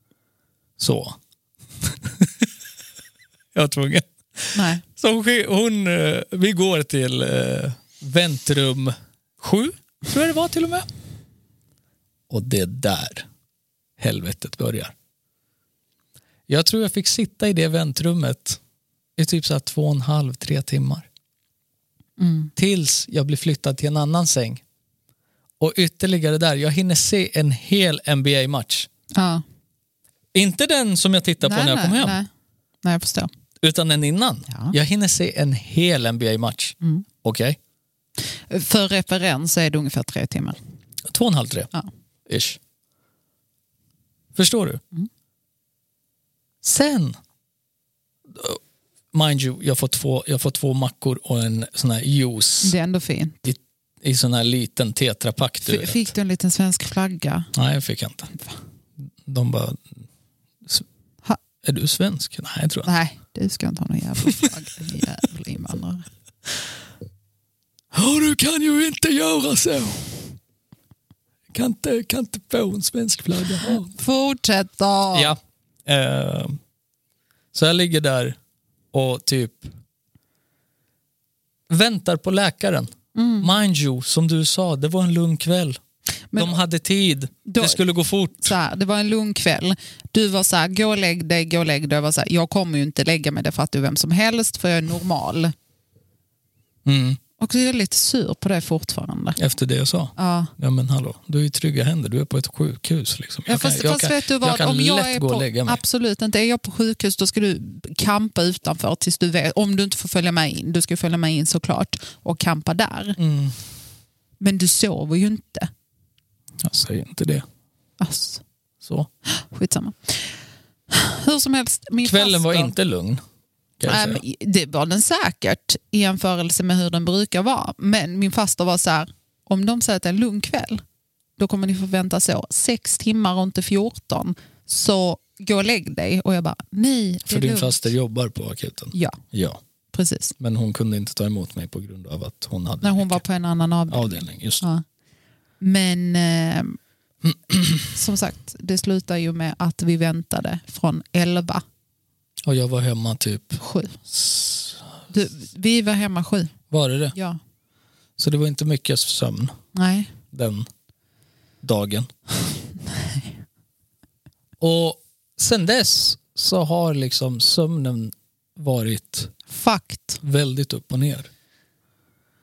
Så. jag var tvungen. Nej. Så hon, sk- hon, eh, vi går till eh, väntrum 7, tror jag det var till och med. Och det är där helvetet börjar. Jag tror jag fick sitta i det väntrummet i typ så här två och en halv, tre timmar. Tills jag blir flyttad till en annan säng. Och ytterligare där, jag hinner se en hel NBA-match. Ja. Inte den som jag tittar på när jag nej, kom hem Nej. nej, jag förstår. utan en innan. Ja. Mm. Jag hinner se en hel NBA-match. Okej? För referens så är det ungefär tre timmar. Två och en halv, tre. Ja. Ish. Förstår du? Mm. Sen, eh, mind you, jag får, två, jag får två mackor och en sån här juice Det är ändå fint. i, i sån här liten tetrapack. Du F- vet. Fick du en liten svensk flagga? Nej, jag fick jag inte. De bara, "S- Ha. är du svensk? Nej, jag tror jag inte. Nej, du ska inte ha någon jävla flagga. din jävla invandrare. Ja, du kan ju inte göra så. Kan inte, kan inte få en svensk flagga här. Fortsätt då. Ja. Eh, så jag ligger där och typ väntar på läkaren. Mind you, som du sa, det var en lugn kväll. Mm. Men- De hade tid. Då- det skulle gå fort. så här, det var en lugn kväll. Du var så här, gå och lägg dig, gå och lägg dig. Jag, var så här, jag kommer ju inte lägga mig, det fattar ju vem som helst, för jag är normal. Mm. Och så är jag lite sur på det fortfarande. Efter det jag sa. Ja. Ja men hallå, du är i trygga händer. Du är på ett sjukhus. Liksom. Ja, fast, fast vet du vad, jag kan om jag lätt är gå på, och lägga mig. Absolut inte. Är jag på sjukhus då ska du kampa utanför tills du vet, om du inte får följa med in. Du ska följa med in såklart och kampa där. Mm. Men du sover ju inte. Jag säger inte det. Ass, Så. skitsamma. Hur som helst, min Kvällen var faster- inte alltså. lugn. Kan jag Nej, säga. men det var den säkert i jämförelse med hur den brukar vara. Men min faster var så här, om de säger att det är en lugn kväll, då kommer ni förvänta så. Sex timmar och inte 14. Så gå och lägg dig. Och jag bara, nej, det För är din lugnt. faster jobbar på akuten. Ja, Ja. precis. Men hon kunde inte ta emot mig på grund av att hon hade När hon mycket var på en annan avdelning. avdelning. Just. Ja. Men eh, som sagt, det slutar ju med att vi väntade från 11, Och jag var hemma typ... 7. s- Du, vi var hemma 7. Var det det? Ja. Så det var inte mycket sömn Nej. den dagen. Och sen dess så har liksom sömnen varit Fakt. väldigt upp och ner.